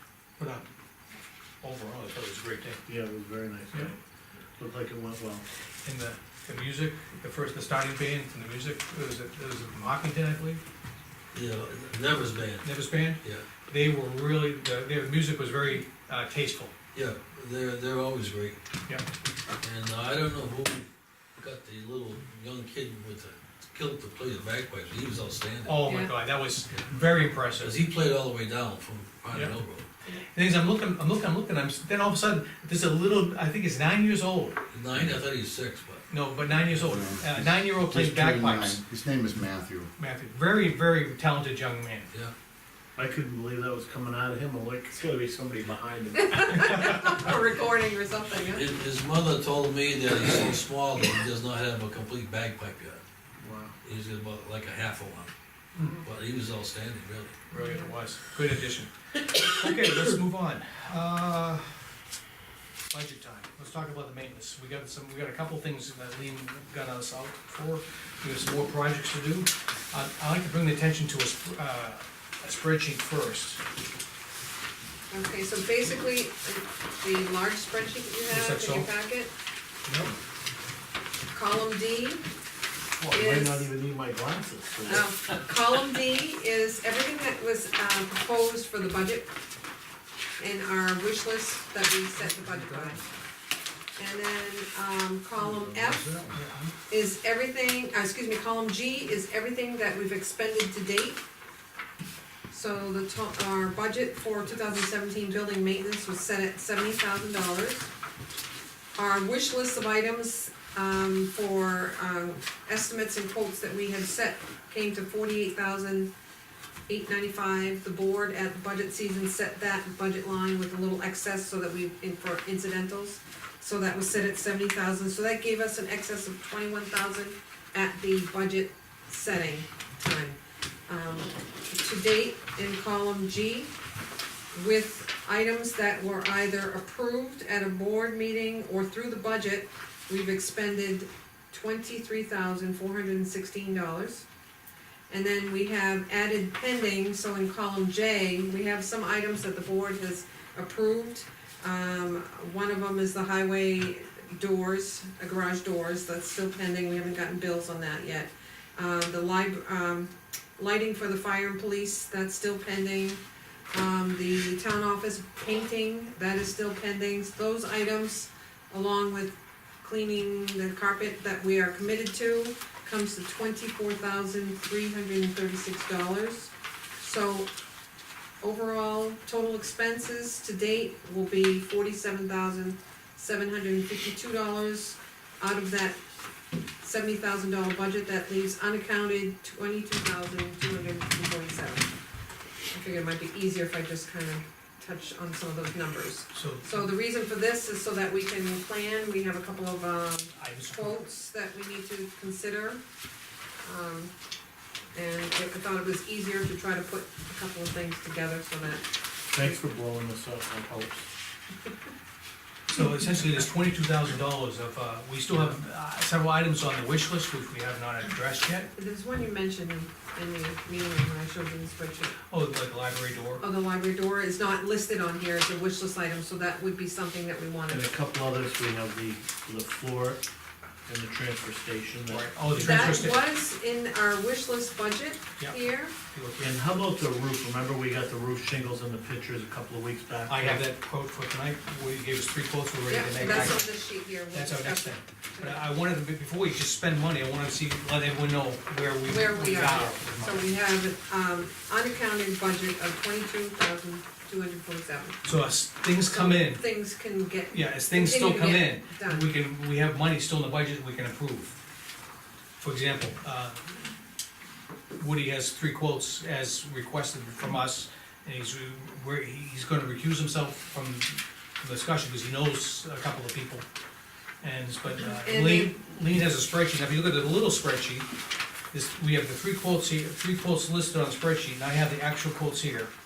But uh, overall, I thought it was a great day. Yeah, it was very nice, yeah. Yeah. Looked like it went well. And the, the music, the first, the starting band and the music, it was, it was from Hopkinton, I believe, Yeah, Nevers Band, Nevis Band. yeah, They were really, the- their music was very uh, tasteful. yeah, they're, they're always great. Yeah. And uh, I don't know who got the little young kid with the kilt to play the bagpipes, he was outstanding. Oh my Yeah. God, that was very impressive. Cause he played all the way down from Pine Yeah. Hill Road. Things I'm looking, I'm looking, I'm looking, I'm, s- then all of a sudden, there's a little, I think he's nine years old, Nine, I thought he was six, but no, but nine years old, Yeah. uh, nine-year-old plays Just turned bagpipes. nine. His name is Matthew. Matthew, very, very talented young man. yeah, I couldn't believe that was coming out of him, I'm like, it's gotta be somebody behind him. A recording or something, huh? his, his mother told me that he's so small that he does not have a complete bagpipe yet. Wow. He's got about like a half of one, Hmm. but he was outstanding, really. Really, it was, good addition. Okay, let's move on. Uh, Budget time, let's talk about the maintenance, we got some, we got a couple things that Lean got us out for, we have some more projects to do. Uh, I'd like to bring the attention to a sp- uh, a spreadsheet first, Okay, so basically, the large spreadsheet that you Is have that in your so? packet, Yep. column D, Well, I might Is- not even need my glasses. so- No, Um, column D is everything that was uh, proposed for the budget in our wish list that we set the budget by. And then, um, column F is everything, uh, excuse me, column G is everything that we've expended to date. So the to, our budget for two thousand seventeen building maintenance was set at seventy thousand dollars. Our wish list of items, um, for, um, estimates and quotes that we had set came to forty-eight thousand eight ninety-five. The board at the budget season set that budget line with a little excess so that we, in- for incidentals. So that was set at seventy thousand, so that gave us an excess of twenty-one thousand at the budget setting time. Um, to date, in column G, with items that were either approved at a board meeting or through the budget, we've expended twenty-three thousand four hundred and sixteen dollars. And then we have added pending, so in column J, we have some items that the board has approved. Um, one of them is the highway doors, uh, garage doors, that's still pending, we haven't gotten bills on that yet. Uh, the lib, um, lighting for the fire and police, that's still pending. Um, the town office painting, that is still pending, those items, along with cleaning the carpet that we are committed to, comes to twenty-four thousand three hundred and thirty-six dollars. So overall, total expenses to date will be forty-seven thousand seven hundred and fifty-two dollars. Out of that seventy thousand dollar budget, that leaves unaccounted twenty-two thousand two hundred and forty-seven. I figured it might be easier if I just kind of touch on some of those numbers. so. So the reason for this is so that we can plan, we have a couple of, um, I just- quotes that we need to consider. Um, and I thought it was easier to try to put a couple of things together so that Thanks for blowing this up, that helps. So essentially, there's twenty-two thousand dollars of, uh, we still have uh, several items on the wish list which we have not addressed yet. There's one you mentioned in, in the meeting when I showed you the spreadsheet. Oh, like library door. Oh, the library door is not listed on here as a wish list item, so that would be something that we wanted. And a couple others, we have the, the floor and the transfer station. that- Right, oh, the That transfer station. was in our wish list budget Yep. here. Oh. And how about the roof? Remember, we got the roof shingles in the pictures a couple of weeks back? I have that quote for tonight, where you gave us three quotes, Yep, we're ready to so make that's action. on this sheet here. We'll That's our next discuss thing. But I I wanted, to be- before we just spend money, I wanted to see, let everyone know where we. Where we are. with So money. we have, um, unaccounted budget of twenty-two thousand two hundred forty-seven. So as things come in, Things can get, yeah, as things still come Continue to in, get done. we can, we have money still in the budget we can approve. For example, uh, Woody has three quotes as requested from us, and he's, re- where, he's gonna recuse himself from the discussion, because he knows a couple of people. And, but uh, And Lean, Lean has a spreadsheet, now if you look at the little spreadsheet, this, we have the three quotes here, three quotes listed on the spreadsheet, and I have the actual quotes here.